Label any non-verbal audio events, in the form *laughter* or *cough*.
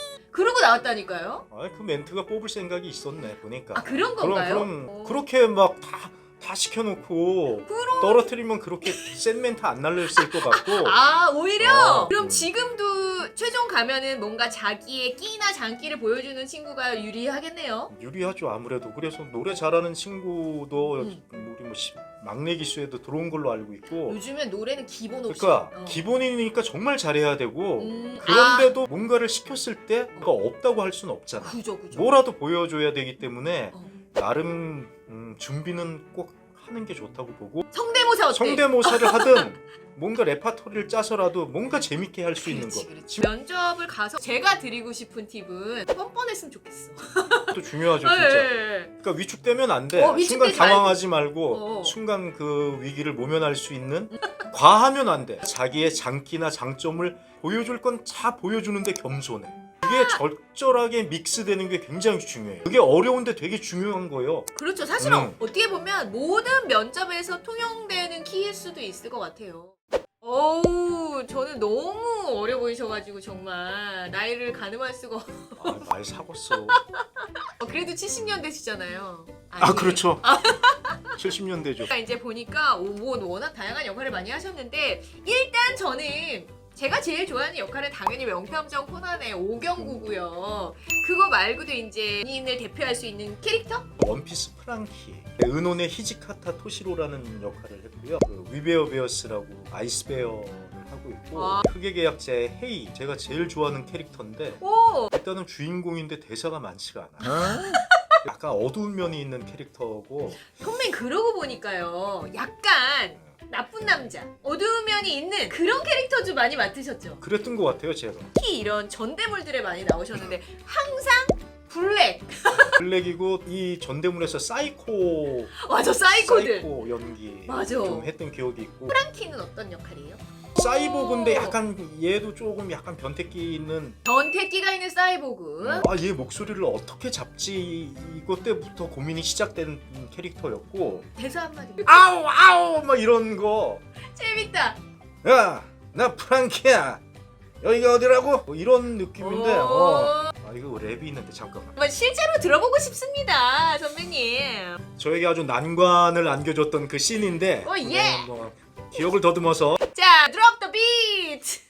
그러고 나왔다니까요. 아, 그 멘트가 뽑을 생각이 있었네 보니까. 아 그런 그럼 건가요? 그럼 어. 그렇게 막 다 다 시켜놓고 그럼- 떨어뜨리면 그렇게 센 멘트 안 날렸을 것 같고 *laughs* 아 오히려 어, 그럼 음. 지금도 최종 가면은 뭔가 자기의 끼나 장기를 보여주는 친구가 유리하겠네요. 유리하죠 아무래도 그래서 노래 잘하는 친구도 음. 우리 뭐 시- 막내 기수에도 들어온 걸로 알고 있고 요즘엔 노래는 기본 없이. 그러니까 어. 기본이니까 정말 잘해야 되고 음, 그런데도 뭔가를 시켰을 때 그가 없다고 할 수는 아, 없잖아 그죠 그죠. 뭐라도 보여줘야 되기 때문에 어. 나름 음, 준비는 꼭 하는 게 좋다고 보고 성대모사 어때? 성대모사를 *laughs* 하든 뭔가 레파토리를 짜서라도 뭔가 재밌게 할 수 있는 그렇지, 거 그렇지. 면접을 가서 제가 드리고 싶은 팁은 뻔뻔했으면 좋겠어. 또 중요하죠 예, *laughs* 진짜. 예, 예. 그러니까 위축되면 안 돼. 어, 위축되지 순간 당황하지 말고 어. 순간 그 위기를 모면할 수 있는 과하면 안 돼. 자기의 장기나 장점을 보여줄 건 다 보여주는데 겸손해. 그게 적절하게 믹스되는 게 굉장히 중요해요. 그게 어려운데 되게 중요한 거예요. 그렇죠. 사실은 음. 어떻게 보면 모든 면접에서 통용되는 키일 수도 있을 것 같아요. 어우, 저는 너무 어려 보이셔가지고 정말 나이를 가늠할 수가 없... 아, 말 사궜어. 어, 그래도 70년 되시잖아요. 아 아니, 그렇죠. *laughs* 70년대죠. 제가 이제 보니까 오, 뭐 워낙 다양한 역할을 많이 하셨는데 일단 저는 제가 제일 좋아하는 역할은 당연히 명탐정 코난의 오경구고요. 그거 말고도 이제 본인을 대표할 수 있는 캐릭터? 원피스 프랑키, 은혼의 히지카타 토시로라는 역할을 했고요. 그 위베어 베어스라고 아이스베어를 하고 있고 아. 흑의 계약자의 헤이 제가 제일 좋아하는 캐릭터인데 오, 일단은 주인공인데 대사가 많지가 않아요. 약간 어두운 면이 있는 캐릭터고 선배님 그러고 보니까요. 약간 나쁜 남자, 어두운 면이 있는 그런 캐릭터 좀 많이 맡으셨죠. 그랬던 것 같아요 제가. 특히 이런 전대물들에 많이 나오셨는데 항상 블랙. *laughs* 블랙이고 이 전대물에서 사이코 맞아, 사이코드. 사이코 연기 맞아. 좀 했던 기억이 있고 프랑키는 어떤 역할이에요? 사이보그인데 오. 약간 얘도 조금 약간 변태기 있는 전태기가 있는 사이보그. 아 얘 목소리를 어떻게 잡지 이것 때부터 고민이 시작된 캐릭터였고 대사 한마디. 아우 아우 막 이런 거 재밌다. 야, 나 프랑키야. 여기가 어디라고? 뭐 이런 느낌인데, 어. 오. 아 이거 랩이 있는데 잠깐만. 정말 실제로 들어보고 싶습니다, 선배님. 저에게 아주 난관을 안겨줬던 그 씬인데, 오, 예. 어, 뭐 기억을 더듬어서. 자, 더 비트.